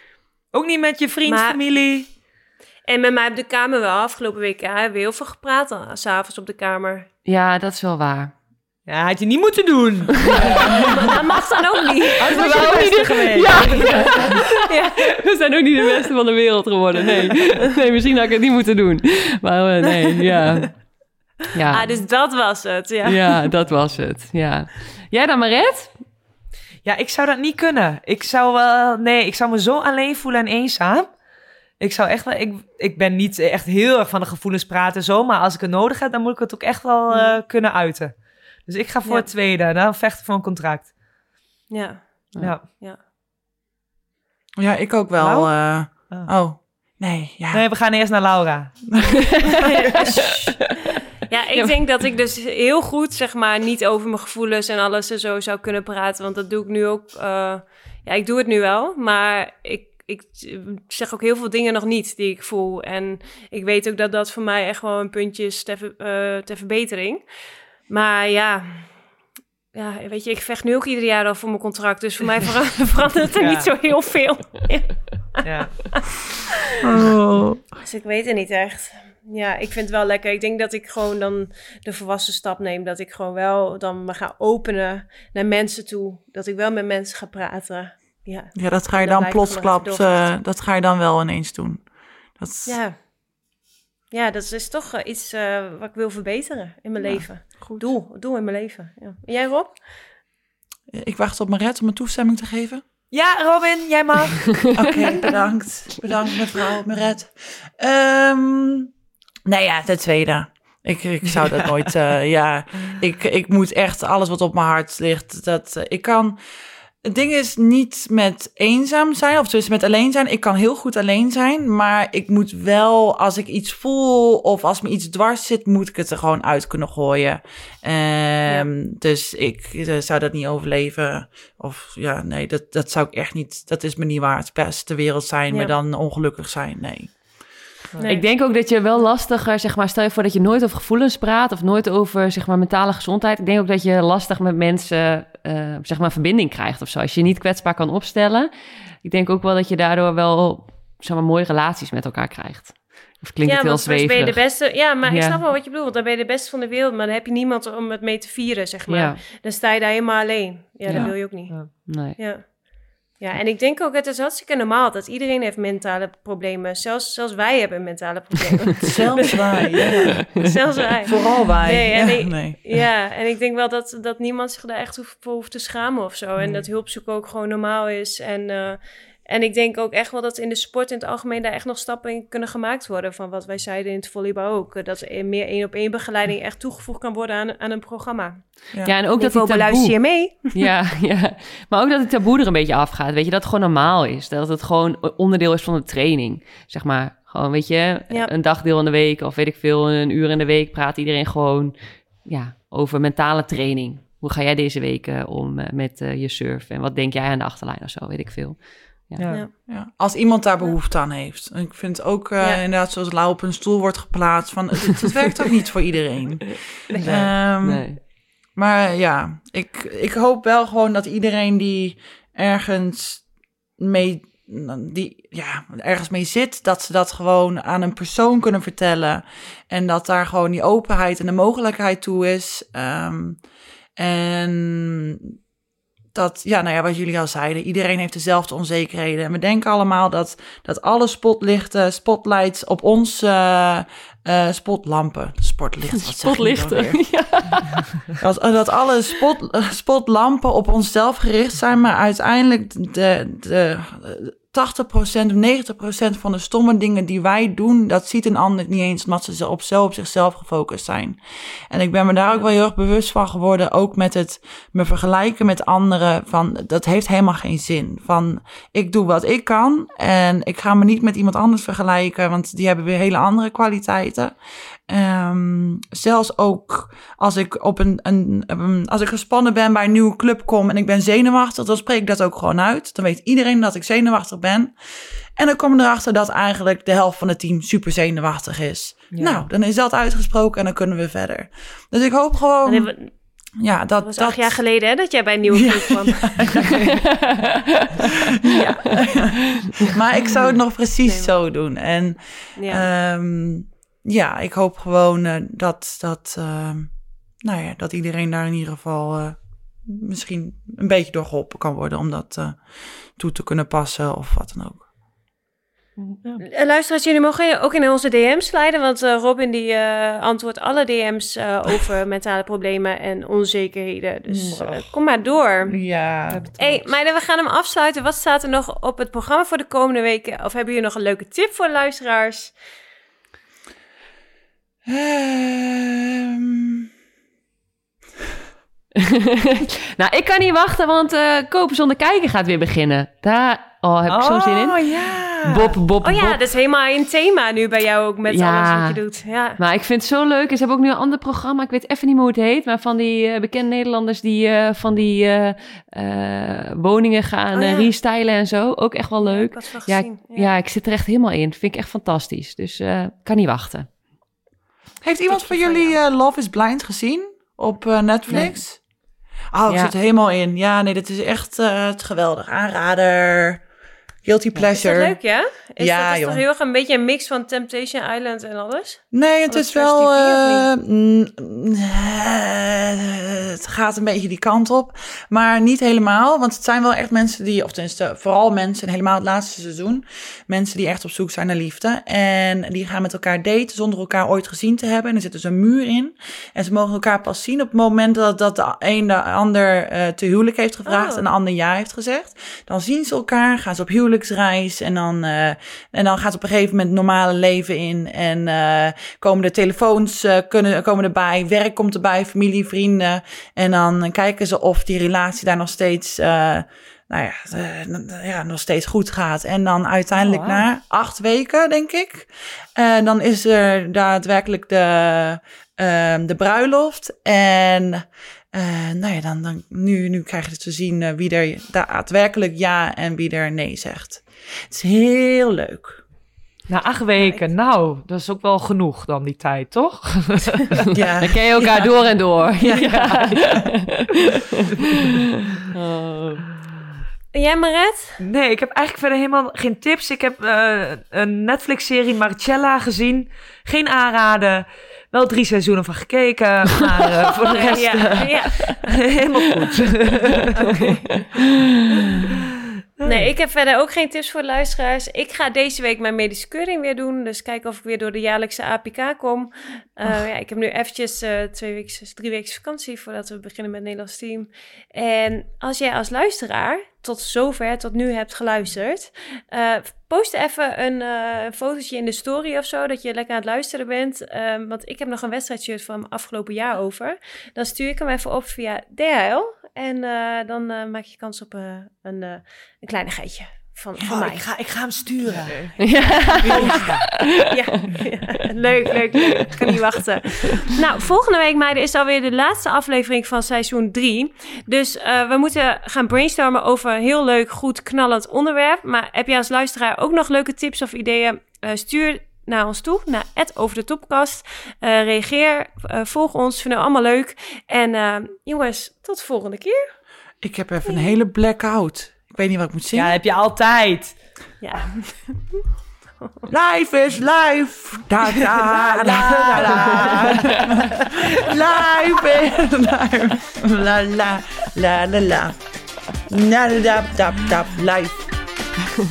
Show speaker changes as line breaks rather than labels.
Ook niet met je vriend,
Maar-
familie.
En met mij op de kamer wel. Afgelopen week ja, hebben we heel veel gepraat al, s'avonds op de kamer.
Ja, dat is wel waar.
Ja, had je niet moeten doen.
Dat mag dan ook niet.
Was
waren
je
ook niet
beste geweest.
Ja. we zijn ook niet de beste van de wereld geworden. Nee, nee misschien had ik het niet moeten doen. Maar eh, nee, ja. Ja.
Ah, dus dat was het. Ja.
ja, dat was het. Ja. Jij dan, Maret?
Ja, ik zou dat niet kunnen. Ik zou wel... Nee, ik zou me zo alleen voelen en eenzaam. Ik zou echt wel... Ik, ik ben niet echt heel erg van de gevoelens praten zo. Maar als ik het nodig heb, dan moet ik het ook echt wel eh, kunnen uiten. Dus ik ga voor
Ja.
het tweede. Dan vechten voor een contract.
Ja.
Ja.
Ja, ik ook wel. Eh,
Oh.
oh, nee, ja.
Nee, we gaan eerst naar Laura.
Ja, ik denk dat ik dus heel goed, zeg maar, niet over mijn gevoelens en alles en zo zou kunnen praten. Want dat doe ik nu ook. eh, ja, ik doe het nu wel, maar ik, ik zeg ook heel veel dingen nog niet die ik voel. En ik weet ook dat dat voor mij echt wel een puntje is ter, eh, ter verbetering. Maar ja. Ja, weet je, ik vecht nu ook ieder jaar al voor mijn contract. Dus voor mij vera- verandert er
Ja.
niet zo heel veel. Ja.
Ja.
Dus ik weet het niet echt. Ja, ik vind het wel lekker. Ik denk dat ik gewoon dan de volwassen stap neem. Dat ik gewoon wel dan me ga openen naar mensen toe. Dat ik wel met mensen ga praten. Ja,
Ja, dat ga je dan
gewoon
plotsklaps, eh, dat ga je dan wel ineens doen. Dat
ja. Ja dat is toch eh, iets eh, wat ik wil verbeteren in mijn
Ja,
leven.
goed.
Doel, doel in mijn leven. Ja. En jij Rob?
Ik wacht op Maret om een toestemming te geven.
ja, Robin, jij mag.
Oké, bedankt. Bedankt mevrouw Maret. Ehm nou ja, ten tweede. Ik, ik zou dat nooit, eh, ja. Ik, ik moet echt alles wat op mijn hart ligt, dat eh, ik kan... Het ding is niet met eenzaam zijn, of dus met alleen zijn. Ik kan heel goed alleen zijn, maar ik moet wel, als ik iets voel of als me iets dwars zit, moet ik het er gewoon uit kunnen gooien. Ehm, Dus ik eh, zou dat niet overleven. Of ja, nee, dat, dat zou ik echt niet. Dat is me niet waard. Best ter wereld zijn,
Ja.
maar dan ongelukkig zijn. Nee.
Nee.
Ik denk ook dat je wel lastiger, zeg maar, stel je voor dat je nooit over gevoelens praat of nooit over, zeg maar, mentale gezondheid. Ik denk ook dat je lastig met mensen, eh, zeg maar, verbinding krijgt of zo. Als je niet kwetsbaar kan opstellen. Ik denk ook wel dat je daardoor wel, zeg maar, mooie relaties met elkaar krijgt. Of klinkt
ja,
het heel
straks ben je de
zweverig?
beste. Ja, maar ik snap wel wat je bedoelt. Want dan ben je de beste van de wereld, maar dan heb je niemand om het mee te vieren, zeg maar.
Ja,
Dan sta je daar helemaal alleen. Ja,
Ja.
dat wil je ook niet.
Ja.
nee.
Ja. Ja, en ik denk ook, het is hartstikke normaal dat iedereen heeft mentale problemen. Zelfs, zelfs wij hebben mentale problemen.
Zelfs wij. Ja.
zelfs wij.
Vooral wij.
Nee, en
ja,
ik-
nee.
Ja, en ik denk wel dat, dat niemand zich daar echt hoeft, voor hoeft te schamen of zo. En dat hulpzoek ook gewoon normaal is. En, eh, en ik denk ook echt wel dat in de sport in het algemeen daar echt nog stappen in kunnen gemaakt worden. Van wat wij zeiden in het volleybal ook. eh, Dat er meer één op één begeleiding echt toegevoegd kan worden aan, aan een programma.
Ja, en ook dat die taboe...
je mee?
Ja, ja, maar ook dat het taboe er een beetje afgaat. Weet je, dat het gewoon normaal is. Dat het gewoon onderdeel is van de training. Zeg maar, gewoon, weet je,
Ja.
een dagdeel in de week of weet ik veel, een uur in de week praat iedereen gewoon ja, over mentale training. Hoe ga jij deze week om eh, met eh, je surf? En wat denk jij aan de achterlijn of zo, weet ik veel.
Ja.
Ja.
Ja. Als iemand daar behoefte aan heeft. En ik vind ook eh,
Ja.
inderdaad, zoals Lau op een stoel wordt geplaatst, van het, het werkt ook niet voor iedereen. Ehm,
Nee.
Maar ja, ik, ik hoop wel gewoon dat iedereen die ergens mee, die, ja, ergens mee zit, dat ze dat gewoon aan een persoon kunnen vertellen. En dat daar gewoon die openheid en de mogelijkheid toe is. Ehm, en dat, ja, nou ja, wat jullie al zeiden, iedereen heeft dezelfde onzekerheden. En we denken allemaal dat, dat alle spotlichten, spotlights op ons, uh, uh, spotlampen,
spotlichten, nou ja.
dat, dat alle spot, spotlampen op onszelf gericht zijn, maar uiteindelijk de, de, 80% of 90% van de stomme dingen die wij doen, dat ziet een ander niet eens, omdat ze op, zo op zichzelf gefocust zijn. En ik ben me daar ook wel heel erg bewust van geworden, ook met het me vergelijken met anderen, van dat heeft helemaal geen zin. Van ik doe wat ik kan en ik ga me niet met iemand anders vergelijken, want die hebben weer hele andere kwaliteiten. Um, zelfs ook als ik op een, een, als ik gespannen ben bij een nieuwe club kom en ik ben zenuwachtig, dan spreek ik dat ook gewoon uit. Dan weet iedereen dat ik zenuwachtig ben. En dan kom ik erachter dat eigenlijk de helft van het team super zenuwachtig is. Nou, dan is dat uitgesproken en dan kunnen we verder. Dus ik hoop gewoon. Ja, dat,
dat was acht jaar geleden hè, dat jij bij een nieuwe club kwam.
Ja, maar ik zou het nog precies zo doen. En ja. Um, ja, ik hoop gewoon uh, dat, dat, uh, nou ja, dat iedereen daar in ieder geval uh, misschien een beetje door geholpen kan worden om dat toe te kunnen passen of wat dan ook.
Ja. Luisteraars, jullie mogen ook in onze DM's sliden, want Robin die antwoordt alle DM's over mentale problemen en onzekerheden. Dus kom maar door.
Ja.
Hey, meiden, we gaan hem afsluiten. Wat staat er nog op het programma voor de komende weken? Of hebben jullie nog een leuke tip voor luisteraars? Um...
nou, ik kan niet wachten, want uh, Kopen zonder kijken gaat weer beginnen. Daar oh, heb ik oh, zo'n zin in.
Oh ja.
Bob, Bob,
Oh ja, dat is helemaal een thema nu bij jou ook met ja. alles wat je doet. Ja.
Maar ik vind het zo leuk. Ze hebben ook nu een ander programma. Ik weet even niet meer hoe het heet. Maar van die uh, bekende Nederlanders die uh, van die woningen gaan oh, ja. restylen en zo. Ook echt wel leuk. Ja, ik, ja, ik zit er echt helemaal in. Vind ik echt fantastisch. Dus kan niet wachten.
Heeft iemand van jullie uh, Love is Blind gezien op uh, Netflix? Nee. Oh, ik ja. zit er helemaal in. Ja, nee, dit is echt uh, geweldig. Aanrader. Guilty pleasure.
Is dat leuk, ja? Is ja, dat is toch heel erg een beetje een mix van Temptation Island en alles?
Nee, het is wel... Uh, het gaat een beetje die kant op. Maar niet helemaal, want het zijn wel echt mensen die... Of tenminste, vooral mensen, helemaal het laatste seizoen... Mensen die echt op zoek zijn naar liefde. En die gaan met elkaar daten zonder elkaar ooit gezien te hebben. En er zit dus een muur in. En ze mogen elkaar pas zien op het moment dat, dat de een de ander uh, te huwelijk heeft gevraagd... Oh. en de ander ja heeft gezegd. Dan zien ze elkaar, gaan ze op huwelijk huwelijksreis. En dan, uh, en dan gaat op een gegeven moment normale leven in. En komen de telefoons uh, kunnen, komen erbij. Werk komt erbij, familie, vrienden. En dan kijken ze of die relatie daar nog steeds nou ja, uh, ja, nog steeds goed gaat. En dan uiteindelijk oh, wow. na acht weken, denk ik, dan is er daadwerkelijk de, uh, de bruiloft. En uh, nou ja, dan, dan, nu, nu krijg je te zien uh, wie er daadwerkelijk ja en wie er nee zegt. Het is heel leuk.
Na acht weken, nou, dat is ook wel genoeg dan die tijd, toch?
ja. Dan ken je elkaar door en door. Ja. ja.
oh. En jij, Maret?
Nee, ik heb eigenlijk verder helemaal geen tips. Ik heb uh, een Netflix-serie Marcella gezien. Geen aanraden wel drie seizoenen van gekeken, maar uh, voor de rest ja, ja. helemaal goed.
Nee, ik heb verder ook geen tips voor de luisteraars. Ik ga deze week mijn medische keuring weer doen. Dus kijken of ik weer door de jaarlijkse APK kom. Uh, ja, ik heb nu eventjes uh, twee weken, drie weken vakantie voordat we beginnen met het Nederlands team. En als jij als luisteraar tot zover, tot nu hebt geluisterd, uh, post even een fotootje in de story of zo, dat je lekker aan het luisteren bent. Um, want ik heb nog een wedstrijdshirt van afgelopen jaar over. Dan stuur ik hem even op via DHL. En uh, dan maak je kans op een, een kleinigheidje van, ja, van mij.
Ik ga, ik ga hem sturen.
Ja. ja. Leuk, leuk, leuk. Ik kan niet wachten. Nou, volgende week, meiden, is alweer de laatste aflevering van seizoen 3. Dus uh, we moeten gaan brainstormen over een heel leuk, goed, knallend onderwerp. Maar heb je als luisteraar ook nog leuke tips of ideeën? Uh, stuur naar ons toe, naar het over de topkast. Uh, reageer, volg ons, vinden we allemaal leuk. En jongens, tot de volgende keer.
Ik heb even een hele blackout. Ik weet niet wat ik moet zingen.
Ja, heb je altijd.
Ja.
Life is life. Da, da, la, la, Life is life. La, la, la, la, la. Na, dap, dap, dap, live.